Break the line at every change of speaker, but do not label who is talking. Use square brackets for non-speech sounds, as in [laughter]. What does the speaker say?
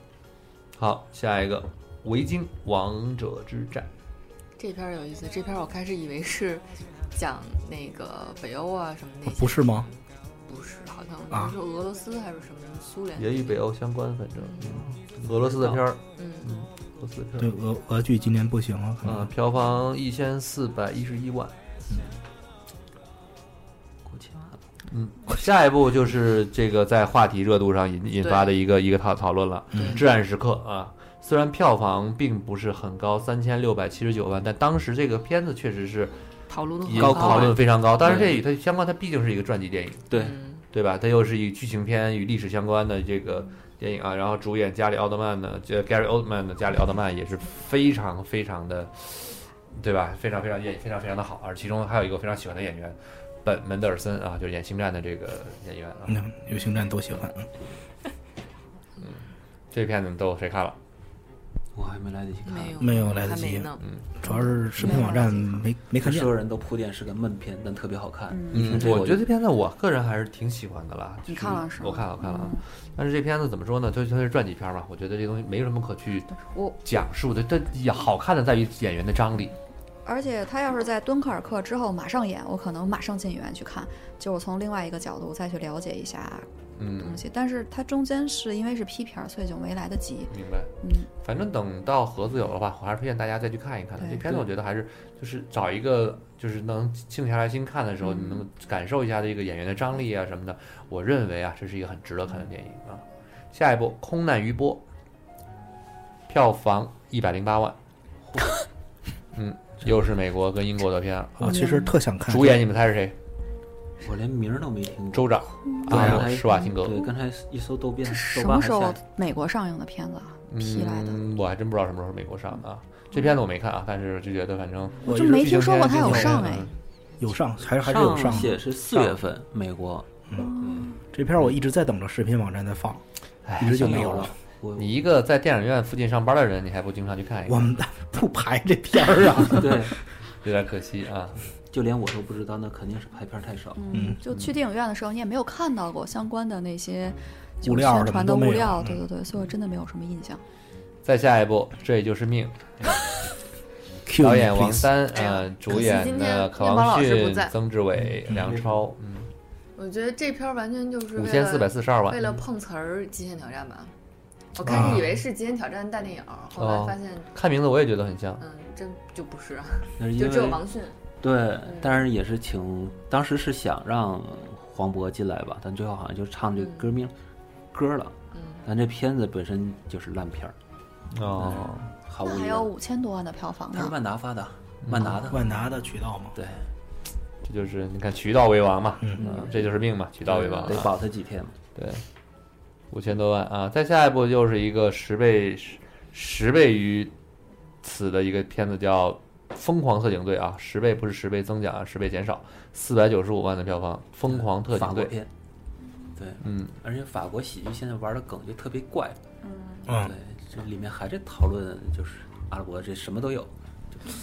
好，下一个《维京王者之战
这篇儿有意思，这篇儿我开始以为是讲那个北欧啊什么那些，
不是吗？
不是，好像
啊
是说俄罗斯还是什么苏》联，
也与北欧相关，反正嗯俄罗斯的片儿，
嗯，
俄罗斯的
哦对
片嗯
俄俄剧今年不行了，可
儿，啊，
能
票房一千四百一十一万。
嗯
下一步就是这个在话题热度上引引发的一个一个讨讨论了，
对
《至暗时刻》啊。虽然票房并不是很高，三千六百七十九万，但当时这个片子确实是
讨论度很
引
嗯高啊
讨论非常高。但是这
对
与它相关，它毕竟是一个传记电影，
对
嗯
对吧？它又是以剧情片与历史相关的这个电影啊。然后主演加里奥德曼呢，这 Gary Oldman 的加里奥德曼也是非常非常的，对吧？非常非常演非常非常的好。而其中还有一个我非常喜欢的演员，本门德尔森啊，就是演星战的这个演员啊。
嗯，有星战都喜欢。嗯
这片子都谁看了？
我还没来得及看，
没有
没有来得
还没
及
呢，
主要是视频网站没没看见
所有。人都铺垫是个闷片，但特别好看。
嗯
这个
我觉得这片子我个人还是挺喜欢的啦。
你
就是
看了是吗嗯
我看了，我看了啊。但是这片子怎么说呢？就它是传记片嘛，我觉得这东西没什么可去
我
讲述的。但也好看的在于演员的张力。
而且他要是在敦刻尔克之后马上演，我可能马上进影院去看，就是从另外一个角度再去了解一下
嗯，
东西。但是它中间是因为是批片儿，所以就没来得及。
明白。
嗯，
反正等到盒子有的话，我还是推荐大家再去看一看的。这
对
片子我觉得还是就是找一个就是能静下来心看的时候，你
嗯
能感受一下这个演员的张力啊什么的。我认为啊，这是一个很值得看的电影啊。下一部《空难余波》，票房一百零八
[laughs]
万，嗯，又是美国跟英国的片儿，
啊我其实特想
嗯
看
主演你们猜是谁？
我连名儿都没听过。
州长
对
啊，
还
施瓦辛格。
对，刚才一搜豆瓣，
这什
豆瓣
么
还
时候啊
下
美国上映的片子啊？批来的，
嗯，我还真不知道什么时候美国上的啊。这片子我没看啊，但是就觉得反正
我
就没听说过
剧情片
他有
这种
上
片
哎
嗯。
有上，还是还是有上
写
的。
是四月份，美国
这片儿我一直在等着视频网站在放，
哎
一直就
没
没有
了
了。。
我
你一个在电影院附近上班的人，你还不经常去看一
我
看，
们 [laughs] 不排这片儿
[laughs]
啊，
[laughs] 对，
有点可惜啊。
就连我都不知道，那肯定是排片太少。
嗯，
就去电影院的时候，你也没有看到过相关的那些就
物
是
料
宣
什么
传
都
的
没
物
有
料，
嗯
对对对，所以我真的没有什么印象。
再下一部，这也就是命，
Cue
导
me,
演王
please
丹，
哎呀
呃，
可
主
惜
演
今
呢
天
可
面包
王
老师不
迅、
在
曾志伟、
嗯
梁超，嗯，
我觉得这片儿完全就是
五
为
千
了
四百四十二
嗯为
万，
了碰瓷儿《极限挑战》吧。我开始以为是《极限挑战》大电影儿，后来发现，
看名字我也觉得很像。
嗯，真就不是啊，
那是因
就
为
只有王迅。
对，
嗯
但是也是请，当时是想让黄渤进来吧，但最后好像就唱这个歌名、歌了。
嗯
但这片子本身就是烂片儿，
哦，
啊
毫无
那
疑
还有
问。
五千多万的票房
它是
[laughs]
呢，
万达发的，
嗯
万达的。
万达的渠道嘛，
对，
这就是你看渠道为王嘛，
嗯
嗯，这就是命嘛，渠道为王
得
啊。
保他几天嘛。
对，五千多万啊！再下一步就是一个十倍十十倍于此的一个片子，叫《疯狂特警队》啊，十倍不是十倍增长啊，十倍减少，四百九十五万的票房，《疯狂特
嗯法
警
国
队》
片，对，
嗯，
而且法国喜剧现在玩的梗就特别怪，
嗯
对，，这里面还在讨论就是阿拉伯这什么都有，